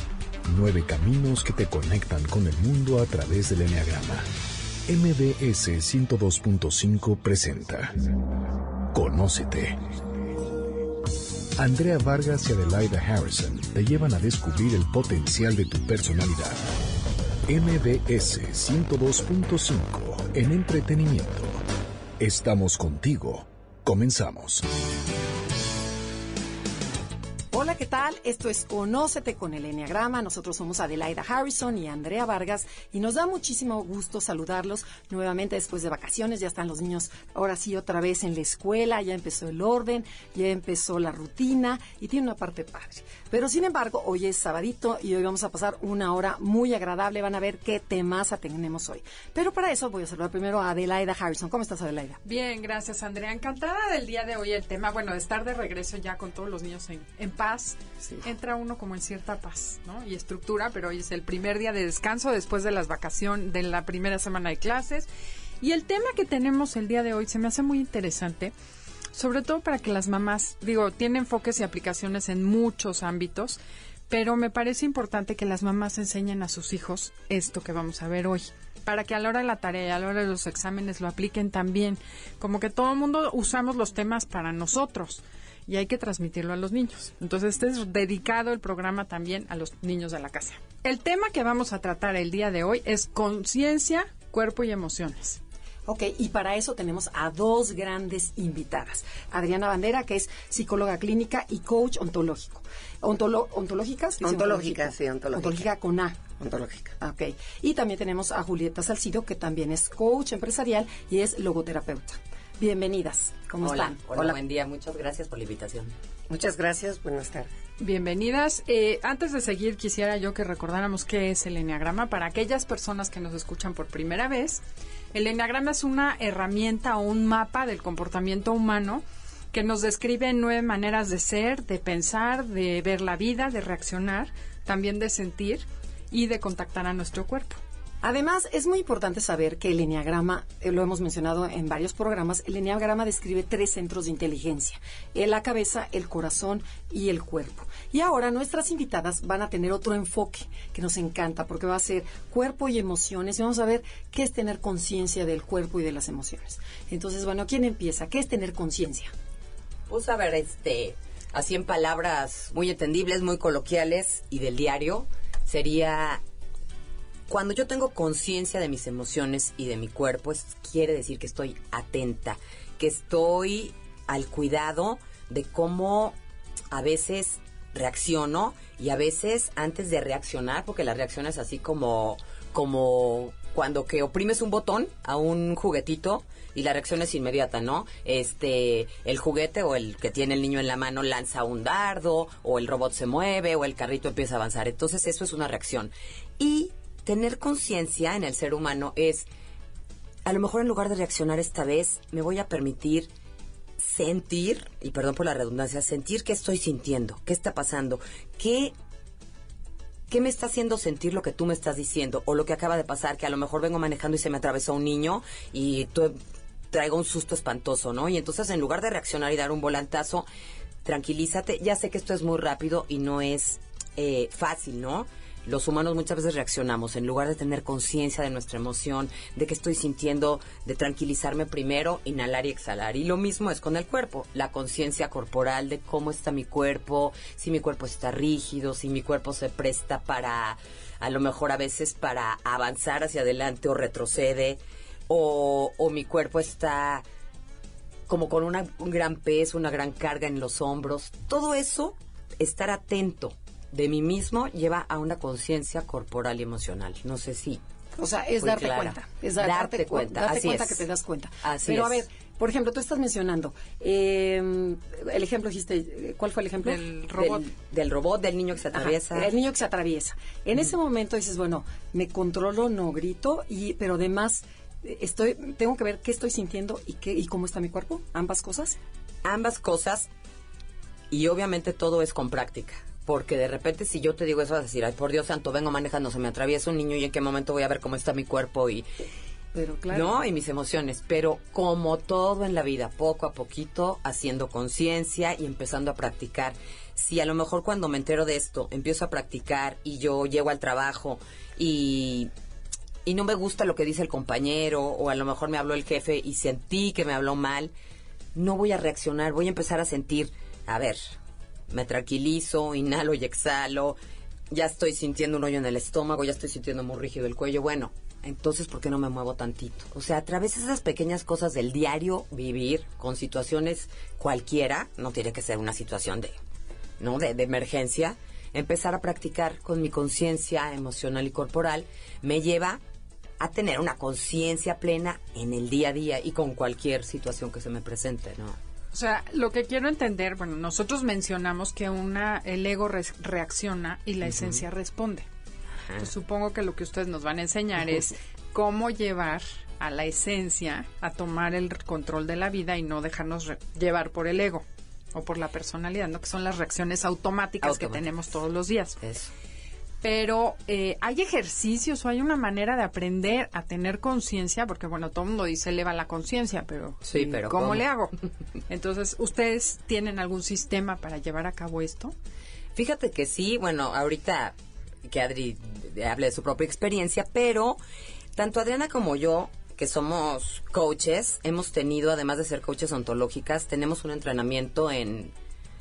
Nueve caminos que te conectan con el mundo a través del Enneagrama. MBS 102.5 presenta Conócete. Andrea Vargas y Adelaida Harrison te llevan a descubrir el potencial de tu personalidad. MBS 102.5 en entretenimiento. Estamos contigo. Comenzamos. Hola, ¿qué tal? Esto es Conócete con el Enneagrama. Nosotros somos Adelaida Harrison y Andrea Vargas y nos da muchísimo gusto saludarlos nuevamente después de vacaciones. Ya están los niños ahora sí otra vez en la escuela, ya empezó el orden, ya empezó la rutina y tiene una parte padre. Pero sin embargo, hoy es sabadito y hoy vamos a pasar una hora muy agradable. Van a ver qué temas tenemos hoy. Pero para eso voy a saludar primero a Adelaida Harrison. ¿Cómo estás, Adelaida? Bien, gracias, Andrea. Encantada del día de hoy el tema, bueno, de estar de regreso ya con todos los niños en, en paz entra uno como en cierta paz, ¿no? Y estructura, pero hoy es el primer día de descanso después de las vacaciones, de la primera semana de clases. Y el tema que tenemos el día de hoy se me hace muy interesante, sobre todo para que las mamás, digo, tiene enfoques y aplicaciones en muchos ámbitos, pero me parece importante que las mamás enseñen a sus hijos esto que vamos a ver hoy para que a la hora de la tarea a la hora de los exámenes lo apliquen también. Como que todo el mundo usamos los temas para nosotros y hay que transmitirlo a los niños. Entonces, este es dedicado el programa también a los niños de la casa. El tema que vamos a tratar el día de hoy es conciencia, cuerpo y emociones. Ok, y para eso tenemos a dos grandes invitadas. Adriana Bandera, que es psicóloga clínica y coach ontológico. ¿Ontológicas? Ontológica, sí, ontológica. Ontológica con A. Ontológica. Ok. Y también tenemos a Julieta Salcido, que también es coach empresarial y es logoterapeuta. Bienvenidas. ¿Cómo están? Hola, buen día. Muchas gracias por la invitación. Muchas gracias. Buenas tardes. Bienvenidas. Eh, antes de seguir, quisiera yo que recordáramos qué es el Enneagrama para aquellas personas que nos escuchan por primera vez. El Enneagrama es una herramienta o un mapa del comportamiento humano que nos describe nueve maneras de ser, de pensar, de ver la vida, de reaccionar, también de sentir y de contactar a nuestro cuerpo. Además, es muy importante saber que el eneagrama, eh, lo hemos mencionado en varios programas, el eneagrama describe tres centros de inteligencia, la cabeza, el corazón y el cuerpo. Y ahora nuestras invitadas van a tener otro enfoque que nos encanta porque va a ser cuerpo y emociones y vamos a ver qué es tener conciencia del cuerpo y de las emociones. Entonces, bueno, ¿quién empieza? ¿Qué es tener conciencia? Pues a ver, este, así en palabras muy entendibles, muy coloquiales y del diario, sería cuando yo tengo conciencia de mis emociones y de mi cuerpo, quiere decir que estoy atenta, que estoy al cuidado de cómo a veces reacciono y a veces antes de reaccionar, porque la reacción es así como, como cuando que oprimes un botón a un juguetito y la reacción es inmediata, ¿no? Este, el juguete o el que tiene el niño en la mano lanza un dardo o el robot se mueve o el carrito empieza a avanzar. Entonces eso es una reacción. Y tener conciencia en el ser humano es, a lo mejor en lugar de reaccionar esta vez, me voy a permitir sentir, y perdón por la redundancia, sentir qué estoy sintiendo, qué está pasando, qué, qué me está haciendo sentir lo que tú me estás diciendo, o lo que acaba de pasar, que a lo mejor vengo manejando y se me atravesó un niño y traigo un susto espantoso, ¿no? Y entonces en lugar de reaccionar y dar un volantazo, tranquilízate, ya sé que esto es muy rápido y no es eh, fácil, ¿no? Los humanos muchas veces reaccionamos en lugar de tener conciencia de nuestra emoción, de que estoy sintiendo, de tranquilizarme primero, inhalar y exhalar. Y lo mismo es con el cuerpo, la conciencia corporal de cómo está mi cuerpo, si mi cuerpo está rígido, si mi cuerpo se presta para, a lo mejor a veces para avanzar hacia adelante o retrocede, o, o mi cuerpo está como con un gran peso, una gran carga en los hombros. Todo eso, estar atento de mí mismo lleva a una conciencia corporal y emocional. No sé si. O sea, es darte cuenta. Es darte, cuenta. Darte cuenta que te das cuenta. Pero a ver, por ejemplo, tú estás mencionando em, el ejemplo dijiste, ¿cuál fue el ejemplo? Del robot. Del, robot, del niño que se atraviesa. el niño que se atraviesa. En ese momento dices, bueno, me controlo, no grito, y pero además estoy, tengo que ver qué estoy sintiendo y qué y cómo está mi cuerpo. Ambas cosas. Ambas cosas. Y obviamente todo es con práctica porque de repente si yo te digo eso vas a decir, ay por Dios santo, vengo manejando, se me atraviesa un niño y en qué momento voy a ver cómo está mi cuerpo y Pero claro. ¿no? Y mis emociones. Pero como todo en la vida, poco a poquito, haciendo conciencia y empezando a practicar. Si a lo mejor cuando me entero de esto, empiezo a practicar y yo llego al trabajo y, y no me gusta lo que dice el compañero, o a lo mejor me habló el jefe y sentí que me habló mal, no voy a reaccionar, voy a empezar a sentir, a ver, me tranquilizo, inhalo y exhalo, ya estoy sintiendo un hoyo en el estómago, ya estoy sintiendo muy rígido el cuello, bueno, entonces ¿por qué no me muevo tantito? O sea, a través de esas pequeñas cosas del diario vivir con situaciones cualquiera, no tiene que ser una situación de, ¿no? De, de emergencia, empezar a practicar con mi conciencia emocional y corporal me lleva a tener una conciencia plena en el día a día y con cualquier situación que se me presente, ¿no? O sea, lo que quiero entender, bueno, nosotros mencionamos que una el ego re- reacciona y la esencia responde. Pues supongo que lo que ustedes nos van a enseñar es cómo llevar a la esencia a tomar el control de la vida y no dejarnos re- llevar por el ego o por la personalidad, ¿no? Que son las reacciones automáticas, que Automáticas. tenemos todos los días. Eso. Pero eh, hay ejercicios o hay una manera de aprender a tener conciencia, porque bueno, todo el mundo dice eleva la conciencia, pero, Sí, pero ¿cómo, ¿cómo? le hago? Entonces, ¿ustedes tienen algún sistema para llevar a cabo esto? Fíjate que sí, bueno, ahorita que Adri hable de su propia experiencia, pero tanto Adriana como yo, que somos coaches, hemos tenido, además de ser coaches ontológicas, tenemos un entrenamiento en,